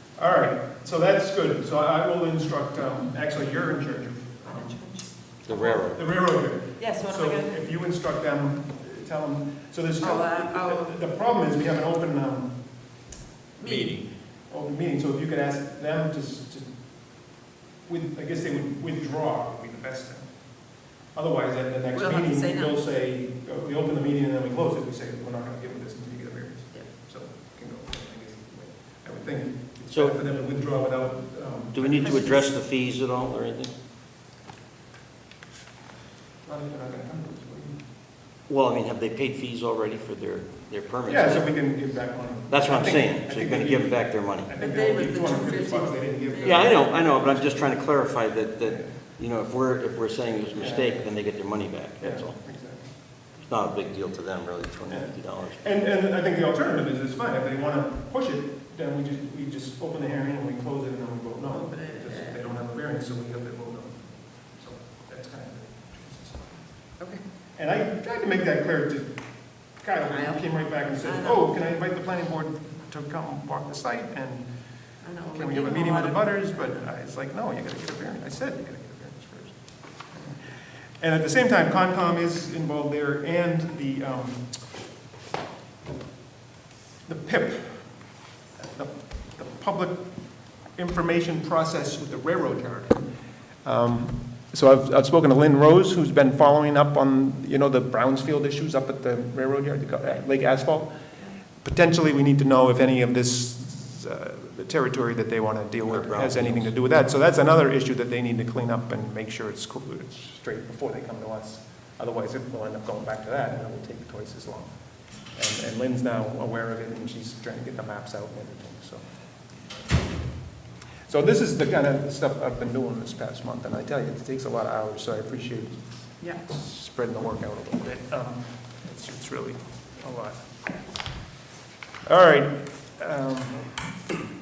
All right, so that's good. So I will instruct, um, actually, you're in charge I'm in of charge. The railroad. the railroad. Yes, what am I So gonna do? if you instruct them, tell them, so there's, I'll, uh, I'll- the the problem is we have an open, um, Meeting. open Oh, meeting, so if you could ask them to, s- to, with, I guess they would withdraw would be the best thing. Otherwise, at the next We'll have to say meeting, no. they'll say, uh, we open the meeting and then we close it, we say, we're not gonna give them this until you get a variance. Yeah. So, can go, I guess, I would think, it's So- better for them to withdraw without, um, Do we need to address the fees at all or anything? not if they're not gonna come to us. what do Well, I mean, have they paid fees already for their, you- their permits? Yeah, so we can give back money. That's what I I'm think- saying, I so you're think gonna we give do. them back their money. I But think they they were only the gave two hundred fifty bucks, they didn't give. the- Yeah, I know, I know, but I'm just trying to clarify that, that, you know, if we're, if we're saying it was a mistake, then they get their money back, Yeah, that's all. exactly. It's not a big deal to them, really, two hundred and fifty dollars. And, and I think the alternative is, it's fine, if they wanna push it, then we just, we just open the hearing and we close it and then we vote no. Open it, Because yeah. They don't have a variance, so we have to vote no. So that's kind of the. Okay, And I tried to make that clear to Kyle, Kyle. he came right back and I said, know. oh, can I invite the planning board to come walk the site and I know. can we give have a them meeting with lot the of- butters? But I- it's like, no, you gotta get a variance. I said you gotta get a variance first. And at the same time, Concom is involved there and the, um, the PIP, the, the Public Information Process with the Railroad Yard. Um, So I've, I've spoken to Lynn Rose, who's been following up on, you know, the Brownsfield issues up at the railroad yard, the uh, Lake Asphalt potentially, we need to know if any of this uh, the territory that they want to deal with has anything to do with that. So that's another issue that they need to clean up and make sure it's cl- it's straight before they come to us. Otherwise, it will end up going back to that, and it will take twice as long. And- And Lynn's now aware of it, and she's trying to get the maps out and everything, so. So this is the kind of stuff I've been doing this past month, and I tell you, it takes a lot of hours, so I appreciate Yeah, spreading the work out a little bit. Um, It's, it's really a lot. All right. um,